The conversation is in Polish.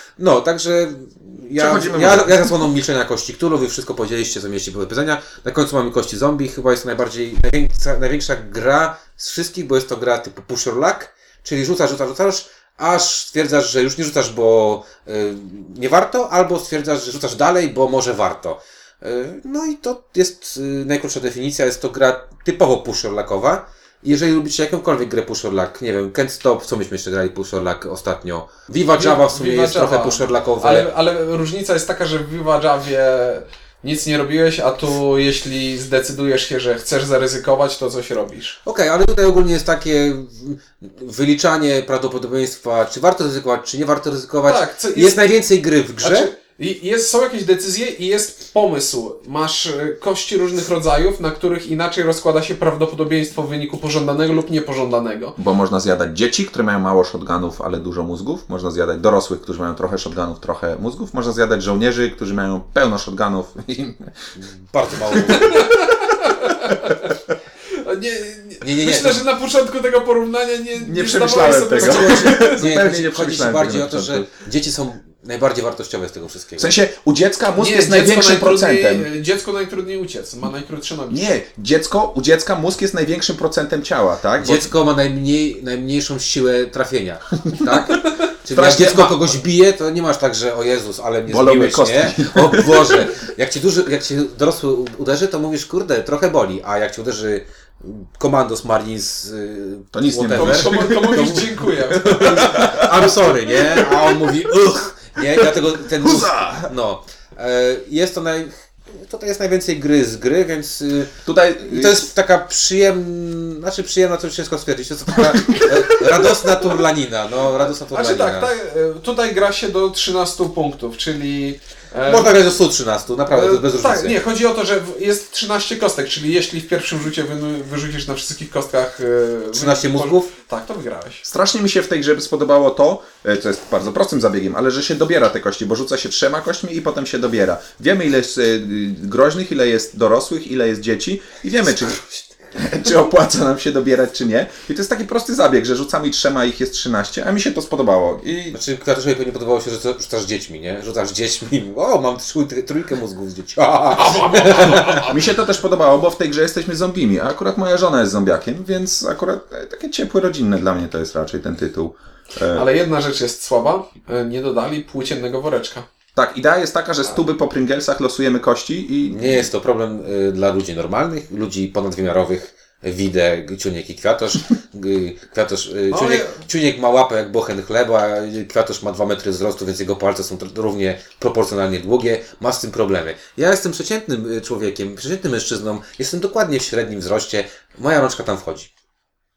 No, także ja, Przechodzimy ja, może- ja zasłoną milczenia kości Cthulhu, wy wszystko powiedzieliście, co mieliście do powiedzenia. Na końcu mamy kości zombie, chyba jest to najbardziej, największa, największa gra z wszystkich, bo jest to gra typu push or luck, czyli rzucasz, rzucasz, rzucasz, aż stwierdzasz, że już nie rzucasz, bo y, nie warto, albo stwierdzasz, że rzucasz dalej, bo może warto. Y, No i to jest y, najkrótsza definicja, jest to gra typowo push-orlakowa. Jeżeli lubicie jakąkolwiek grę push-orlak, nie wiem, Can't Stop, co myśmy jeszcze grali push-orlak ostatnio, Viva Vi- Java w sumie Viva jest Java. trochę push-orlakowe. Ale, ale różnica jest taka, że w Viva Javie nic nie robiłeś, a tu jeśli zdecydujesz się, że chcesz zaryzykować, to coś robisz. Okej, ale tutaj ogólnie jest takie w- wyliczanie prawdopodobieństwa, czy warto ryzykować, czy nie warto ryzykować. Tak, co jest, jest- najwięcej gry w grze. Znaczy, i- jest, są jakieś decyzje i jest pomysł. Masz e, kości różnych rodzajów, na których inaczej rozkłada się prawdopodobieństwo wyniku pożądanego lub niepożądanego. Bo można zjadać dzieci, które mają mało shotgunów, ale dużo mózgów. Można zjadać dorosłych, którzy mają trochę shotgunów, trochę mózgów. Można zjadać żołnierzy, którzy mają pełno shotgunów. Bardzo mało. E, nie, Nie, nie, nie, Myślę, to- że na początku tego porównania nie, Nie zdawałeś przemyślałem sobie tego. sprawy. Zupełnie nie, nie nie chodzi ci przemyślałem bardziej tego o to, na że dzieci są najbardziej wartościowe z tego wszystkiego. W sensie u dziecka mózg Nie, jest dziecko największym najtrudniej- procentem. Dziecko najtrudniej uciec, ma najkrótsze nogi. Nie, dziecko, u dziecka mózg jest największym procentem ciała, tak? Bo Dziecko ma najmniej, najmniejszą siłę trafienia, tak? Czyli jak Strasznie dziecko ma- kogoś bije, to nie masz tak, że o Jezus, ale mnie Bolą mnie zbiłeś, nie? O Boże. Jak ci, duży, jak ci dorosły u- uderzy, to mówisz, kurde, trochę boli, a jak ci uderzy komandos Marines, y, To nic nie To, whatever, to, to mówisz dziękuję. Znaczy I'm sorry, nie? A on mówi, uch, nie? Dlatego ten... No. E, Jest to naj... Tutaj jest najwięcej gry z gry, więc... y, tutaj i to jest taka przyjemna, znaczy przyjemna, to już ciężko stwierdzić, to jest taka e, radosna turlanina, no radosna Znaczy turlanina. tak, tak, e, tutaj gra się do 13 punktów, czyli... e, Można grać do 113, naprawdę, e, bez różnicy. tak, nie, chodzi o to, że w- jest 13 kostek, czyli jeśli w pierwszym rzucie wy, wyrzucisz na wszystkich kostkach... e, 13 wynik- mózgów? Tak, to wygrałeś. Strasznie mi się w tej grze spodobało to, e, co jest bardzo prostym zabiegiem, ale że się dobiera te kości, bo rzuca się trzema kośćmi i potem się dobiera. Wiemy ile jest e, groźnych, ile jest dorosłych, ile jest dzieci i wiemy czy, czy opłaca nam się dobierać czy nie. I to jest taki prosty zabieg, że rzucamy trzema ich jest 13, a mi się to spodobało. I Znaczy, Klatuszowi pewnie podobało się, że co- rzucasz dziećmi, nie? Rzucasz dziećmi, o, mam trój, trójkę mózgów z dzieci. A, mi się to też podobało, bo w tej grze jesteśmy zombimi, a akurat moja żona jest zombiakiem, więc akurat e, takie ciepłe rodzinne dla mnie to jest raczej ten tytuł. E, Ale jedna rzecz jest słaba, e, nie dodali płóciennego woreczka. Tak, idea jest taka, że z tuby po Pringlesach losujemy kości i Nie jest to problem y, dla ludzi normalnych, ludzi ponadwymiarowych. Widę, Ciuniek i Kwiatosz. Y, Kwiatosz y, No, ciuniek, ale- ciuniek ma łapę jak bochen chleba, y, Kwiatosz ma 2 metry wzrostu, więc jego palce są tr- równie proporcjonalnie długie. Ma z tym problemy. Ja jestem przeciętnym y, człowiekiem, przeciętnym mężczyzną. Jestem dokładnie w średnim wzroście. Moja rączka tam wchodzi.